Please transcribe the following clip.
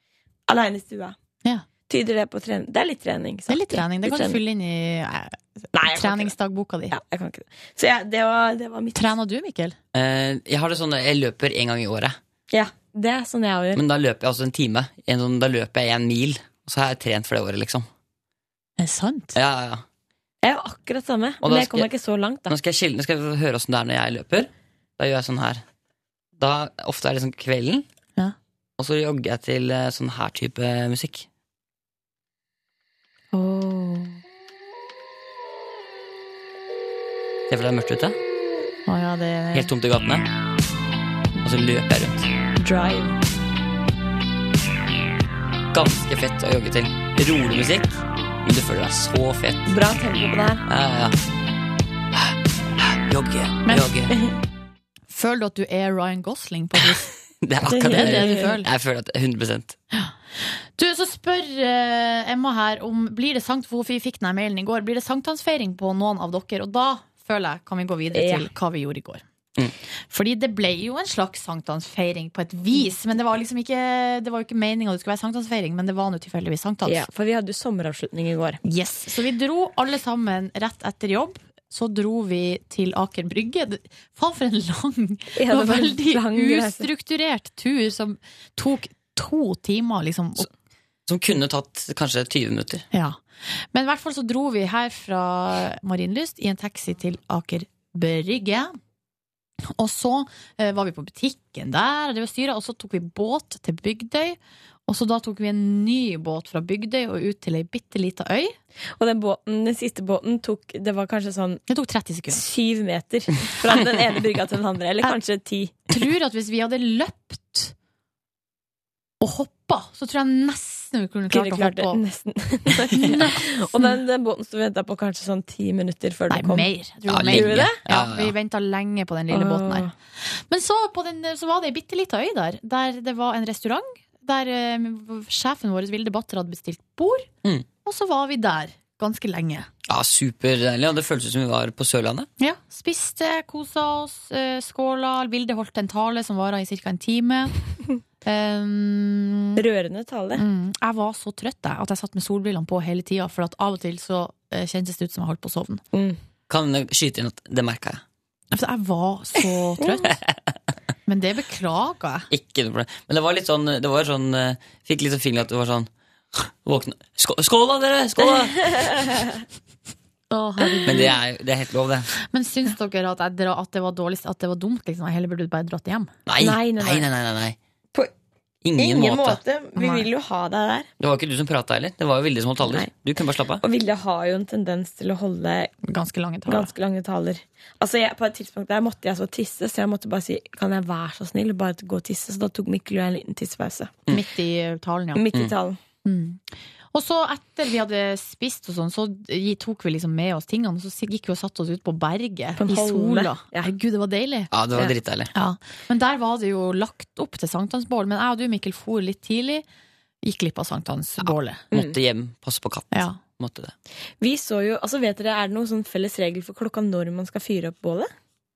Aleine i stua. Tyder det på trening? Det er litt trening. sant? Det er litt trening. Det Litt kan du trening. fylle inn i eh, Nei, jeg kan treningsdagboka di. Ja, jeg kan ikke det. Så jeg, det, var, det var mitt Trener du, Mikkel? Eh, jeg har det sånn, jeg løper en gang i året. Ja, det er sånn jeg gjør. Men da løper jeg også en time. En sånn, da løper jeg en mil. Og så har jeg trent for det året, liksom. Er det sant? Ja, ja, ja. Jeg er jo akkurat samme, Og da men jeg skal- kommer ikke så langt. da Nå skal jeg, skille, nå skal jeg høre åssen det er når jeg løper. Da gjør jeg sånn her. Da, ofte er det sånn kvelden, Ja. og så jogger jeg til eh, sånn her type musikk. Se for deg det er mørkt ute. Å ja, det er Helt tomt i gatene. Og så løper jeg rundt. Drive. Ganske fett å jogge til. Rolig musikk, men du føler deg så fet. Bra tempo på det her. Ja, ja, ja. Jogge, Men- jogge. Føler du at du er Ryan Gosling på et vis? Det er akkurat det, Det er det du føler. Jeg føler at 100 Du, så spør eh, Emma her om blir det sankt, for vi fikk denne mailen i går, blir det sankthansfeiring på noen av dere? Og da føler jeg kan vi gå videre Ja. til hva vi gjorde i går. Mm. Fordi det ble jo en slags sankthansfeiring på et vis, men det var liksom ikke, det var jo ikke meninga det skulle være sankthansfeiring, men det var nå tilfeldigvis sankthans. Ja, for vi hadde jo sommeravslutning i går. Yes. Så vi dro alle sammen rett etter jobb. Så dro vi til Aker Brygge. Det- Faen, for en lang Ja, og det var en veldig lang reise. ustrukturert tur som tok to timer, liksom. å Som kunne tatt kanskje 20 minutter. ja. Men i hvert fall så dro vi her fra Marienlyst i en taxi til Aker Brygge. Og så eh, var vi på butikken der, og det var styret, og så tok vi båt til Bygdøy. Og så da tok vi en ny båt fra Bygdøy og ut til ei bitte lita øy. Og den, båten, den siste båten tok Det var kanskje sånn Det tok 30 sekunder. Syv meter fra den ene brygga til den andre. Eller kanskje ti. tror at hvis vi hadde løpt og hoppa, så tror jeg nesten vi kunne klart Kunne å klart det, hoppe opp. nesten. Og den, den båten sto og venta på kanskje sånn ti minutter før Nei, den kom. mer. Jeg tror det var mer. Gjorde vi det? Ja, Vi venta lenge på den lille båten her. Men så, på den, så var det ei bitte lita øy der, der det var en restaurant. Der eh, sjefen vår, Vilde Batter, hadde bestilt bord. Mm. Og så var vi der ganske lenge. Ja, Superdeilig. og Det føltes som vi var på Sørlandet. Ja, Spiste, kosa oss, eh, skåla. Vilde holdt en tale som vara i ca. en time. Um, Rørende tale. Mm, jeg var så trøtt jeg, at jeg satt med solbrillene på hele tida, for at av og til så eh, kjentes det ut som jeg holdt på å sovne. Kan jeg skyte inn at det merka jeg. For jeg var så trøtt. Men det beklager jeg. Ikke noe problem. Men det var litt sånn, det var sånn eh, Fikk litt sånn feeling at det var sånn Våkne Skå- Skål, da, dere! Skål! da! Å, herregud. Men det er, det er helt lov, det. Men syns dere at, jeg dra, at det var dårlig, at det var dumt? Liksom? Jeg heller burde bare dratt hjem. Nei, nei, nei. nei, nei, nei. På ingen, Ingen måte. måte. Vi vil jo ha deg der. Det var ikke du som prata heller. Det var jo Vilde som holdt taler. Du kunne bare slappe av. Og Vilde har jo en tendens til å holde ganske lange taler. Ganske lange taler. Altså jeg, på et tidspunkt der måtte jeg så tisse, så jeg måtte bare si Kan jeg være så snill bare gå og tisse? Så da tok Mikkel og jeg en liten tissepause. Midt i eh, talen, ja. Midt i talen. Og så etter vi hadde spist og sånn, så gi- tok vi liksom med oss tingene, og så gikk vi og satte oss ut på berget På en i holme. sola. Herregud, det var deilig. Ja, det var dritdeilig. Ja. Men der var det jo lagt opp til sankthansbål. Men jeg og du, Mikkel, for litt tidlig. Gikk glipp av sankthansbålet. Mm. Måtte hjem, passe på katt. Måtte det. Vi så jo Altså, vet dere, er det noen sånn felles regel for klokka når man skal fyre opp bålet?